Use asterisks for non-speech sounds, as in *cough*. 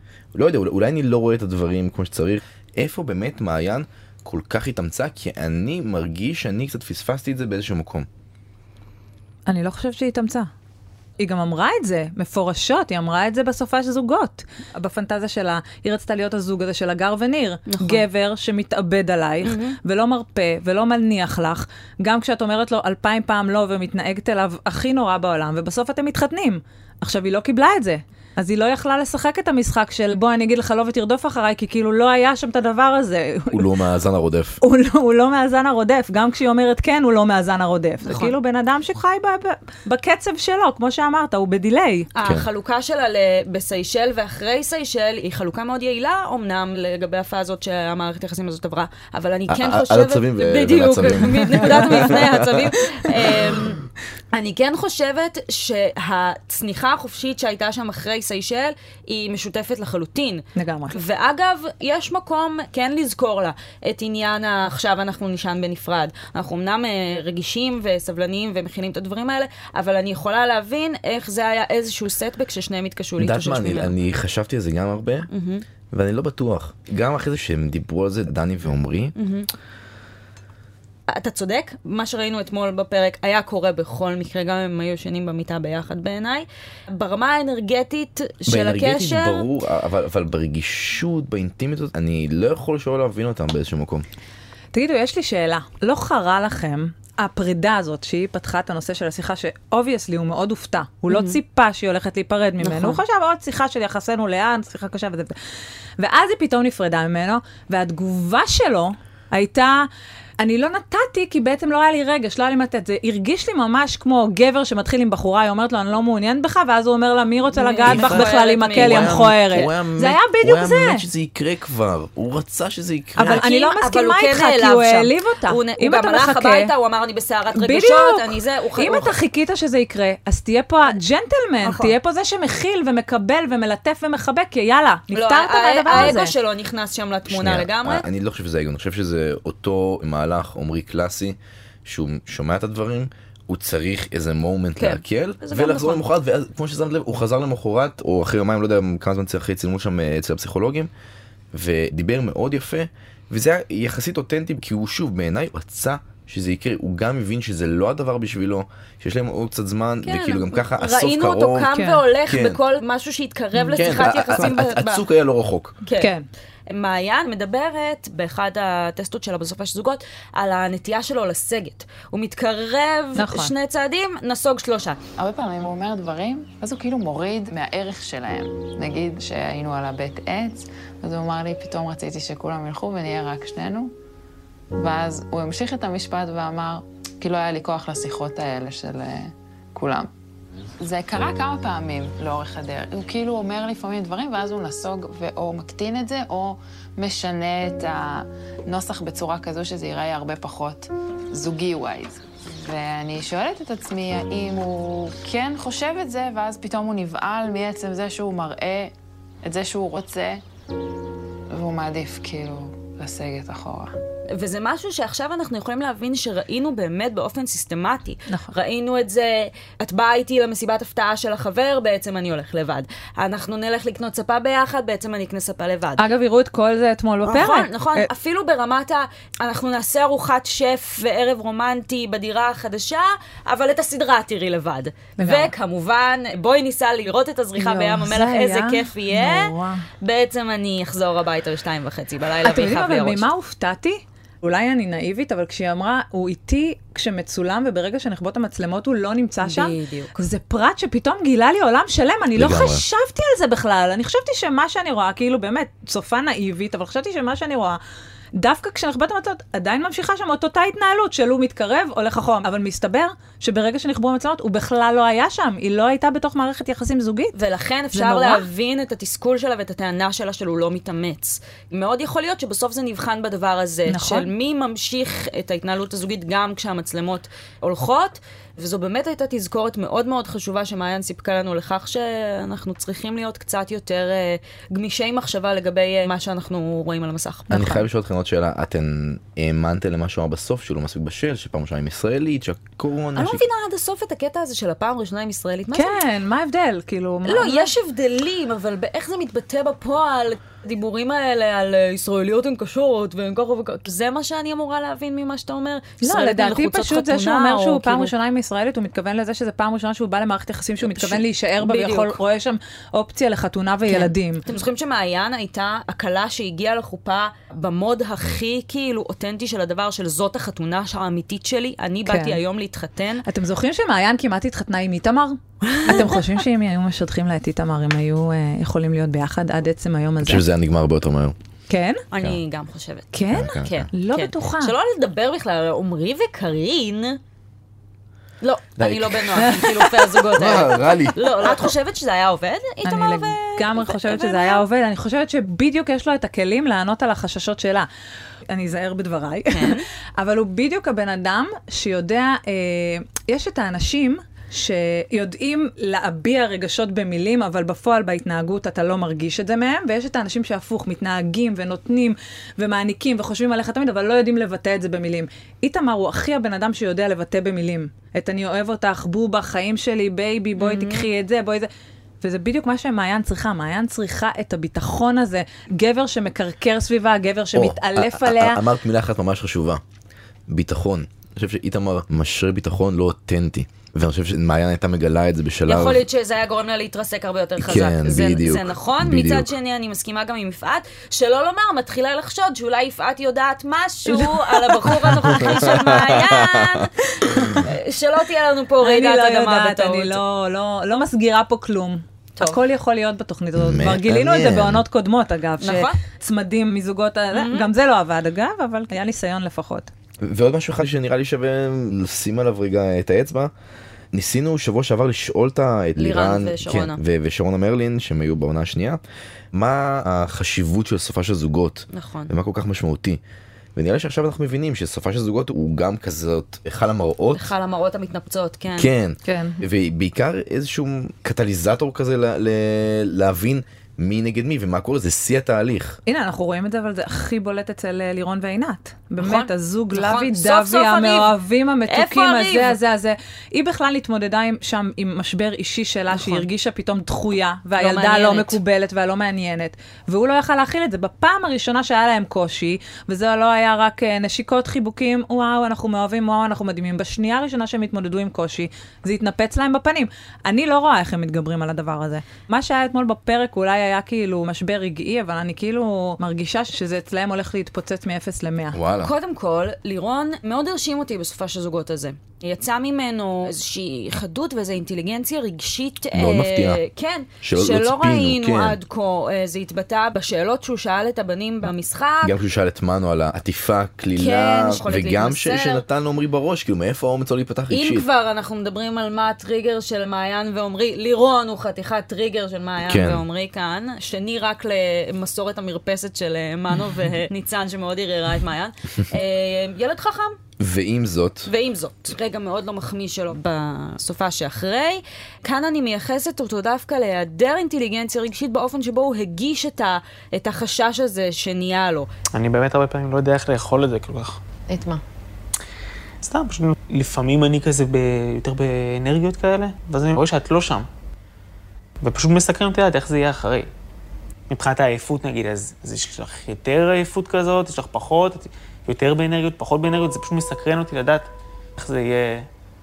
לא יודע, אולי- אולי אני לא רואה את הדברים כמו שצריך, איפה באמת מעיין כל כך התאמצה, כי אני מרגיש שאני קצת פספסתי את זה באיזשהו מקום. אני לא חושבת שהיא התאמצה. היא גם אמרה את זה, מפורשות, היא אמרה את זה בסופה של זוגות. בפנטזיה שלה, היא רצתה להיות הזוג הזה של הגר וניר. נכון. גבר שמתאבד עלייך, ולא מרפה, ולא מניח לך, גם כשאת אומרת לו אלפיים פעם לא ומתנהגת אליו הכי נורא בעולם, ובסוף אתם מתחתנים. עכשיו, היא לא קיבלה את זה. אז היא לא יכלה לשחק את המשחק של בוא אני אגיד לך לא ותרדוף אחריי, כי כאילו לא היה שם את הדבר הזה. הוא לא מהזן הרודף. הוא לא, הוא לא מהזן הרודף, גם כשהיא אומרת כן, הוא לא מהזן הרודף. זה כאילו בן אדם שחי ב, ב, בקצב שלו, כמו שאמרת, הוא בדיליי. כן. החלוקה שלה ל- בסיישל ואחרי סיישל היא חלוקה מאוד יעילה, אמנם לגבי הפאזות שהמערכת היחסים הזאת עברה, אבל אני ע- כן ע- על חושבת... הצבים ו- בדיוק, ולעצבים. *laughs* מנקודת *laughs* מפנה הצבים. אמ, אני כן חושבת שהצניחה החופשית שהייתה שם אחרי סיישל היא משותפת לחלוטין. לגמרי. ואגב, יש מקום כן לזכור לה את עניין ה- עכשיו אנחנו נישן בנפרד. אנחנו אמנם אה, רגישים וסבלניים ומכינים את הדברים האלה, אבל אני יכולה להבין איך זה היה איזשהו סטבק ששניהם התקשו יודעת להתאושש מה, אני, ממנו. אני חשבתי על זה גם הרבה, ואני לא בטוח. גם אחרי זה שהם דיברו על זה, דני ועמרי, אתה צודק, מה שראינו אתמול בפרק היה קורה בכל מקרה, גם אם הם היו ישנים במיטה ביחד בעיניי. ברמה האנרגטית של באנרגטית הקשר... ברור, אבל, אבל ברגישות, באינטימיות, הזאת, אני לא יכול שלא להבין אותם באיזשהו מקום. תגידו, יש לי שאלה. לא חרה לכם הפרידה הזאת שהיא פתחה את הנושא של השיחה, שאובייסלי הוא מאוד הופתע. הוא לא ציפה שהיא הולכת להיפרד ממנו. הוא חשב עוד שיחה של יחסינו לאן, שיחה קשה וזה. וזה." ואז היא פתאום נפרדה ממנו, והתגובה שלו הייתה... אני לא נתתי כי בעצם לא היה לי רגש, לא היה לי לתת. זה הרגיש לי ממש כמו גבר שמתחיל עם בחורה, היא אומרת לו, אני לא מעוניינת בך, ואז הוא אומר לה, מי רוצה מי לגעת בך מכוערת, בכלל עם מי?" מקל, הוא יא היה- מכוערת. הוא כן, זה מת- היה בדיוק זה. הוא היה מת שזה יקרה כבר, הוא רצה שזה יקרה. אבל אני לא אבל מסכימה הוא כן איתך, כי נעלב הוא שם. העליב אותה. הוא נ- הוא אם גם אתה הלך מחכה- הביתה, הוא אמר, אני בסערת רגשות, אני זה, הוא ח- אם הוא אתה ח- חיכית שזה יקרה, אז תהיה פה הג'נטלמן, נכון. תהיה פה זה שמכיל ומקבל ומלטף ומחבק, כי יאללה, לא, נפטרת הא- מהדבר האגו הזה. שלו נכנס שם לתמונה שנייה, אה, לגמרי. אני לא חושב שזה אגון, אני חושב שזה אותו מהלך עומרי קלאסי, שהוא שומע את הדברים, הוא צריך איזה מומנט כן. להקל, זה גם ולחזור נכון. למחרת, ואז כמו ששמת לב, הוא חזר למחרת, או אחרי יומיים, לא יודע כמה זמן אחרי צילמו שם אה, אצל הפסיכולוגים, ודיבר מאוד יפה, וזה היה יחסית אותנטי, כי הוא שוב, בעיניי, הוא רצה. שזה יקרה, הוא גם מבין שזה לא הדבר בשבילו, שיש להם עוד קצת זמן, כן, וכאילו כאילו גם ככה הסוף קרוב. ראינו אותו קם כן. והולך כן. בכל משהו שהתקרב כן, לשיחת ה- ה- יחסים. ה- ב- ב- הצוק היה לא רחוק. כן. מעיין מדברת באחד הטסטות שלה בסופי זוגות על הנטייה שלו לסגת. הוא מתקרב נכון. שני צעדים, נסוג שלושה. הרבה פעמים הוא אומר דברים, אז הוא כאילו מוריד מהערך שלהם. נגיד שהיינו על הבית עץ, אז הוא אמר לי, פתאום רציתי שכולם ילכו ונהיה רק שנינו. ואז הוא המשיך את המשפט ואמר, כי לא היה לי כוח לשיחות האלה של אה, כולם. זה קרה כמה פעמים לאורך הדרך. הוא כאילו אומר לפעמים דברים, ואז הוא נסוג ואו מקטין את זה, או משנה את הנוסח בצורה כזו שזה ייראה הרבה פחות זוגי ווייז. ואני שואלת את עצמי האם הוא כן חושב את זה, ואז פתאום הוא נבהל מעצם זה שהוא מראה את זה שהוא רוצה, והוא מעדיף כאילו לסגת אחורה. וזה משהו שעכשיו אנחנו יכולים להבין שראינו באמת באופן סיסטמטי. נכון. ראינו את זה, את באה איתי למסיבת הפתעה של החבר, בעצם אני הולך לבד. אנחנו נלך לקנות ספה ביחד, בעצם אני אקנה ספה לבד. אגב, הראו את כל זה אתמול בפרק. נכון, נכון, אה, אפילו ברמת ה... אנחנו נעשה ארוחת שף וערב רומנטי בדירה החדשה, אבל את הסדרה תראי לבד. לגמרי. וכמובן, בואי ניסע לראות את הזריחה יואו, בים זה המלח, איזה היה כיף יהיה. נורא. בעצם אני אחזור הביתה בשתיים וחצי בלילה אתם יודעים ויחב אבל וירוש. ממה הופתעתי? אולי אני נאיבית, אבל כשהיא אמרה, הוא איתי כשמצולם, וברגע שנחבוט המצלמות הוא לא נמצא שם. בדיוק. זה פרט שפתאום גילה לי עולם שלם, אני לא לגמרי. חשבתי על זה בכלל. אני חשבתי שמה שאני רואה, כאילו באמת, צופה נאיבית, אבל חשבתי שמה שאני רואה, דווקא כשנחבוט המצלמות, עדיין ממשיכה שם את אותה התנהלות של הוא מתקרב, הולך אחורה. אבל מסתבר שברגע שנחברו המצלמות, הוא בכלל לא היה שם, היא לא הייתה בתוך מערכת יחסים זוגית. ולכן אפשר נורא. להבין את התסכול שלה ואת הטענה שלה שהוא לא מתאמץ. מאוד יכול להיות שבסוף זה נבחן בדבר הזה, נכון. של מי ממשיך את ההתנהלות הזוגית גם כשהמצלמות הולכות, וזו באמת הייתה תזכורת מאוד מאוד חשובה שמעיין סיפקה לנו לכך שאנחנו צריכים להיות קצת יותר אה, גמישי מחשבה לגבי אה, מה שאנחנו רואים על המסך. אני חייב לשאול אתכם עוד שאלה, אתן האמנתם למה שהוא אמר בסוף, שהוא לא מספיק בשל, שפעם ראשונה עם ישראלית, שהקורונה, אני לא שהיא- מבינה עד הסוף את הקטע הזה של הפעם הראשונה עם ישראלית. מה זה כן, מה ההבדל? כאילו... מה- לא, יש הבדלים, אבל באיך זה מתבטא בפועל, הדיבורים האלה על אה, ישראליות הן קשות והן ככה וככה, זה מה שאני אמורה להבין ממה שאתה אומר? לא, ישראליות הן לדעתי לחוצות פשוט זה שהוא חתונה, אומר או שהוא פעם כאילו- ראשונה עם ישראלית, הוא מתכוון לזה שזה פעם ראשונה שהוא בא למערכת יחסים שהוא מתכוון להישאר בה, בדיוק. כן. ויכול, רואה שם אופציה לחתונה וילדים. אתם זוכרים שמעיין הייתה הכלה שהגיעה לחופה במוד הכי כאילו אותנטי של הדבר, של זאת החתונה האמיתית שלי, אני כן. באתי היום להתחתן. אתם זוכרים שמעיין כמעט התחתנה *laughs* עם איתמר? אתם חושבים שאם היו משדכים לה את איתמר, הם היו אה, יכולים להיות ביחד עד עצם היום אני הזה? חושב שזה היה נגמר הרבה יותר מהר. כן? אני גם חושבת. כן? כן, כן. לא כן. בטוחה. שלא לדבר בכלל, עמרי וקארין... לא, די. אני לא בנוער, עם חילופי הזוגות האלה. מה, אה, רע לי. לא, לא, את חושבת שזה היה עובד? איתמר אני ו... לגמרי חושבת שזה היה עובד, אני חושבת שבדיוק יש לו את הכלים לענות על החששות שלה. אני אזהר בדבריי, כן. *laughs* אבל הוא בדיוק הבן אדם שיודע, אה, יש את האנשים שיודעים להביע רגשות במילים, אבל בפועל בהתנהגות אתה לא מרגיש את זה מהם, ויש את האנשים שהפוך, מתנהגים ונותנים ומעניקים וחושבים עליך תמיד, אבל לא יודעים לבטא את זה במילים. איתמר הוא הכי הבן אדם שיודע לבטא במילים. את אני אוהב אותך, בובה, חיים שלי, בייבי, Mm-hmm. בואי תקחי את זה, בואי זה. וזה בדיוק מה שמעיין צריכה, מעיין צריכה את הביטחון הזה, גבר שמקרקר סביבה, גבר שמתעלף או, א- א- עליה. א- אה, אמרת מילה אחת ממש חשובה, ביטחון. אני חושב שאיתמר משרה ביטחון לא אותנטי, ואני חושב שמעיין הייתה מגלה את זה לא, בשלב... יכול להיות שזה היה גורם לה להתרסק הרבה יותר חזק. כן, זה, בדיוק, זה נכון. מצד בדיוק. שני, אני מסכימה גם עם יפעת, שלא לומר, מתחילה לחשוד שאולי יפעת יודעת *laughs* משהו על הבחור הנוכחי של מעיין, שלא תהיה לנו פה אני רעידת לא אדמה יודעת, בטעות. אני לא, לא, לא מסגירה פה כלום. טוב. הכל יכול להיות בתוכנית הזאת. כבר מעניין. גילינו את זה בעונות קודמות, אגב. נכון. שצמדים מזוגות, ה- גם זה לא עבד, אגב, אבל היה ניסיון לפחות. ועוד משהו אחד שנראה לי שווה לשים עליו רגע את האצבע. ניסינו שבוע שעבר לשאול את ה- את לירן לירן ושרונה. כן, ו- ושרונה מרלין שהם היו בעונה השנייה מה החשיבות של סופה של זוגות נכון. ומה כל כך משמעותי. ונראה לי שעכשיו אנחנו מבינים שסופה של זוגות הוא גם כזאת היכל המראות בכלל המראות המתנפצות, כן. כן כן. ובעיקר איזשהו קטליזטור כזה ל- ל- להבין מי נגד מי ומה קורה, זה שיא התהליך. הנה, אנחנו רואים את זה, אבל זה הכי בולט אצל אה, לירון ועינת. נכון. באמת, הזוג נכון. לוי סוף סוף דווי הריב. המאוהבים המתוקים איפה הריב? הזה, הזה, הזה. היא בכלל התמודדה עם- שם עם משבר אישי שלה, שהיא הרגישה פתאום דחויה, והילדה לא נכון. מעניינת. מקובלת והלא מעניינת. והוא לא יכל להכיל את זה. בפעם הראשונה שהיה להם קושי, וזה לא היה רק אה, נשיקות, חיבוקים, וואו, אנחנו מאוהבים, וואו, אנחנו מדהימים. בשנייה הראשונה שהם התמודדו עם קושי, זה התנפץ להם בפנים. אני לא רואה איך הם מתגברים על הדבר הזה. מה שהיה אתמול בפרק אולי היה כאילו משבר רגעי, אבל אני כאילו מרגישה שזה אצלהם הולך להתפוצץ מ-0 ל-100. וואלה. קודם כל, לירון מאוד הרשים אותי בסופש הזוגות הזה. יצא ממנו איזושהי חדות ואיזו אינטליגנציה רגשית. מאוד מפתיעה. כן. שלא- לא שלא ציפינו, ראינו כן. עד כה. אה, זה התבטא בשאלות שהוא שאל את הבנים במשחק. גם כשהוא שאל את מנו על העטיפה, קלילה, כן, שיכולת וגם ש- להתמסר. שנתן לעומרי בראש, כאילו מאיפה האומץ לא להיפתח אם רגשית. כבר אנחנו מדברים על מה הטריגר של מעיין ועומרי, לירון הוא חתיכת טריגר של מעיין כן. ועומרי כאן, שני רק למסורת המרפסת של אה, *laughs* מנו וניצן שמאוד ערערה את מעיין. אה, ילד חכם, ועם זאת, ועם זאת, רגע מאוד לא מחמיא שלו בסופה שאחרי. כאן אני מייחסת אותו דווקא להיעדר אינטליגנציה רגשית באופן שבו הוא הגיש את, ה, את החשש הזה שנהיה לו. אני באמת הרבה פעמים לא יודע איך לאכול את זה כל כך. את מה? סתם, פשוט לפעמים אני כזה ב... יותר באנרגיות כאלה, ואז אני רואה שאת לא שם. ופשוט מסקרן אותי לדעת איך זה יהיה אחרי. מבחינת העייפות נגיד, אז, אז יש לך יותר עייפות כזאת, יש לך פחות, את יותר באנרגיות, פחות באנרגיות, זה פשוט מסקרן אותי לדעת איך זה יהיה